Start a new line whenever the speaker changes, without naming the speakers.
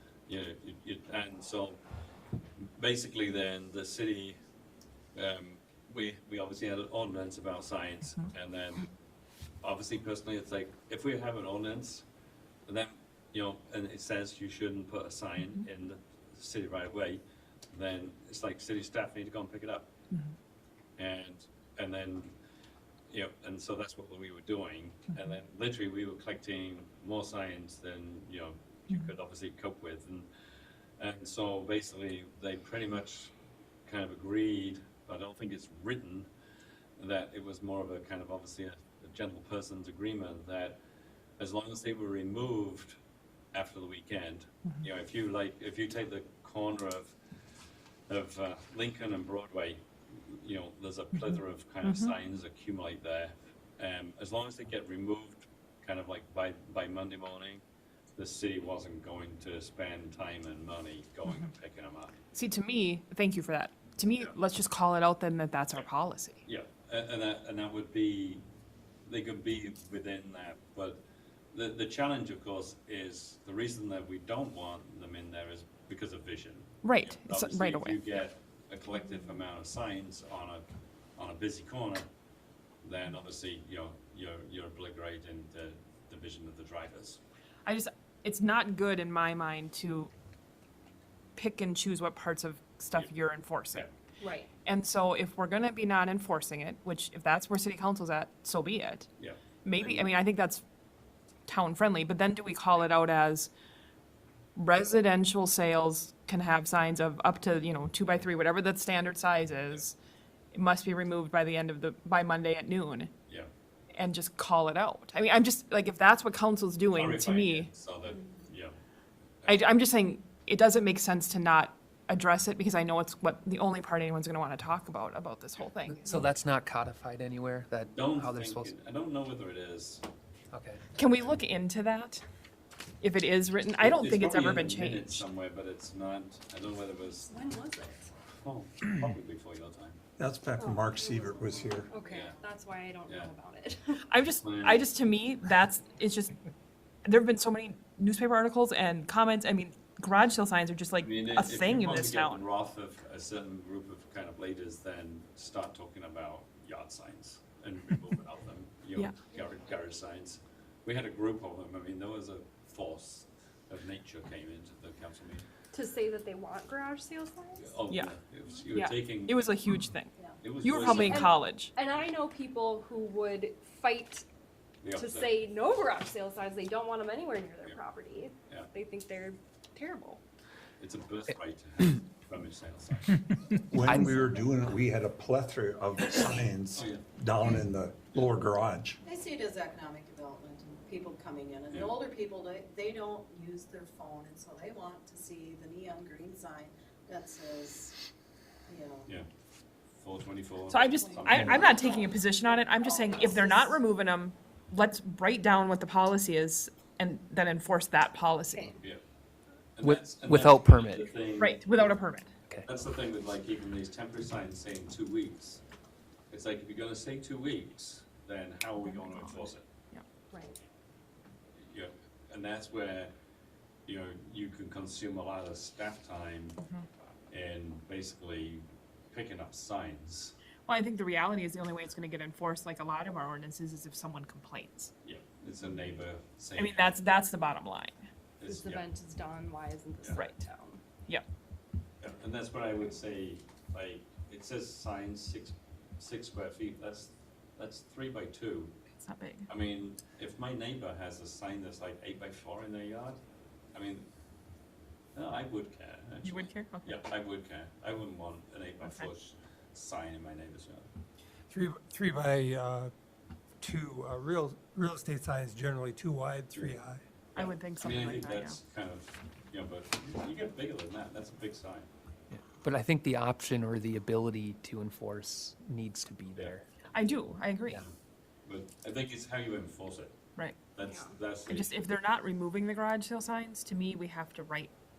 you know, you, you, and so basically then the city, um, we we obviously had an ordinance about signs, and then obviously personally it's like if we have an ordinance, then you know, and it says you shouldn't put a sign in the city right of way, then it's like city staff need to go and pick it up, and and then you know, and so that's what we were doing. And then literally we were collecting more signs than, you know, you could obviously cope with. And, and so basically they pretty much kind of agreed, I don't think it's written, that it was more of a kind of obviously a, a gentle person's agreement that as long as they were removed after the weekend, you know, if you like, if you take the corner of, of uh, Lincoln and Broadway, you know, there's a plethora of kind of signs accumulate there. Um, as long as they get removed, kind of like by, by Monday morning, the city wasn't going to spend time and money going and picking them up.
See, to me, thank you for that. To me, let's just call it out then that that's our policy.
Yeah, and, and that, and that would be, they could be within that, but the, the challenge, of course, is the reason that we don't want them in there is because of vision.
Right,
You know,
it's
obviously,
right
if You
away.
get a collective amount of signs on a, on a busy corner, then obviously, you know, you're, you're obliterating the, the vision of the drivers.
I just, it's not good in my mind to pick and choose what parts of stuff
Yeah.
you're enforcing.
Yeah.
Right.
And so if we're gonna be not enforcing it, which if that's where city council's at, so be it.
Yeah,
Maybe, I mean, I think that's town friendly, but then do we call it out as residential sales can have signs of up to, you know, two by three, whatever the standard size is? It must be removed by the end of the, by Monday at noon
yeah.
and just call it out. I mean, I'm just, like, if that's what council's doing, to
Clarifying
me,
it So that, yeah,
I, I'm just saying, it doesn't make sense to not address it because I know it's what, the only part anyone's gonna wanna talk about, about this whole thing.
So that's not codified anywhere, that,
don't
how they're
think,
supposed,
it- I don't know whether it is.
okay.
Can we look into that? If it is written, I don't think it's
probably
ever
in the
been
minutes
changed.
Somewhere, but it's not, I don't know whether it was,
When was it?
oh, probably before your time.
That's back when Mark Sievert was here.
Okay,
Yeah.
that's why I don't know
Yeah.
about it.
I'm just, I just, to me, that's, it's just, there've been so many newspaper articles and comments, I mean, garage sale signs are just like
I mean,
a
if- if
thing
you
in
want to
this
get the
town.
Wrath of a certain group of kind of leaders, then start talking about yard signs and removing of them, you know, garage, garage signs. We had a group of them, I mean, there was a force of nature came into the council meeting.
to say that they want garage sale signs?
Oh,
Yeah.
It was, you were
Yeah,
taking.
it was a huge thing.
it was
You were
worse
probably in
than
college.
And I know people who would fight
the
to
opposite.
say no garage sale signs. They don't want them anywhere near their
Yeah.
property.
Yeah.
They think they're terrible.
It's a birthright to have rummage sale signs.
When we were doing it, we had a plethora of signs down in the lower garage.
I see it as economic development and people coming in, and the older people, they, they don't use their phone, and so they want to see the neon green sign that says, you know,
Yeah, four twenty-four.
So I'm just, I, I'm not taking a position on it, I'm just saying, if they're not removing them, let's write down what the policy is and then enforce that policy.
Yeah. And
With-
that's- and
without
that's really the
permit.
thing-
Right, without a permit.
That's the thing with like even these temporary signs saying two weeks. It's like if you're gonna say two weeks, then how are we going to enforce it?
Right.
You know, and that's where, you know, you can consume a lot of staff time
Mm-hmm.
in basically picking up signs.
Well, I think the reality is the only way it's gonna get enforced, like a lot of our ordinances, is if someone complains.
Yeah, it's a neighbor saying.
I mean, that's, that's the bottom line.
it's-
This
yeah.
event is done. Why isn't this
Yeah.
Right.
in town?
Yep.
Yeah, And that's what I would say, like, it says signs six, six square feet, that's, that's three by two.
It's not big.
I mean, if my neighbor has a sign that's like eight by four in their yard, I mean, no, I would care, actually.
You would care? Okay.
Yeah, I would care. I wouldn't want an eight by
Okay.
four sh- sign in my neighbor's yard.
Three, three by, uh, two, uh, real, real estate signs generally two wide, three high.
I would think
I mean,
something
I
like
think
that, yeah.
that's kind of, you know, but you get bigger than that, that's a big sign.
But I think the option or the ability to enforce needs to be there.
I do, I agree,
Yeah.
But I think it's how you enforce it.
right.
That's,
Yeah.
that's.
And
the-
just, if they're not removing the garage sale signs, to me, we have to write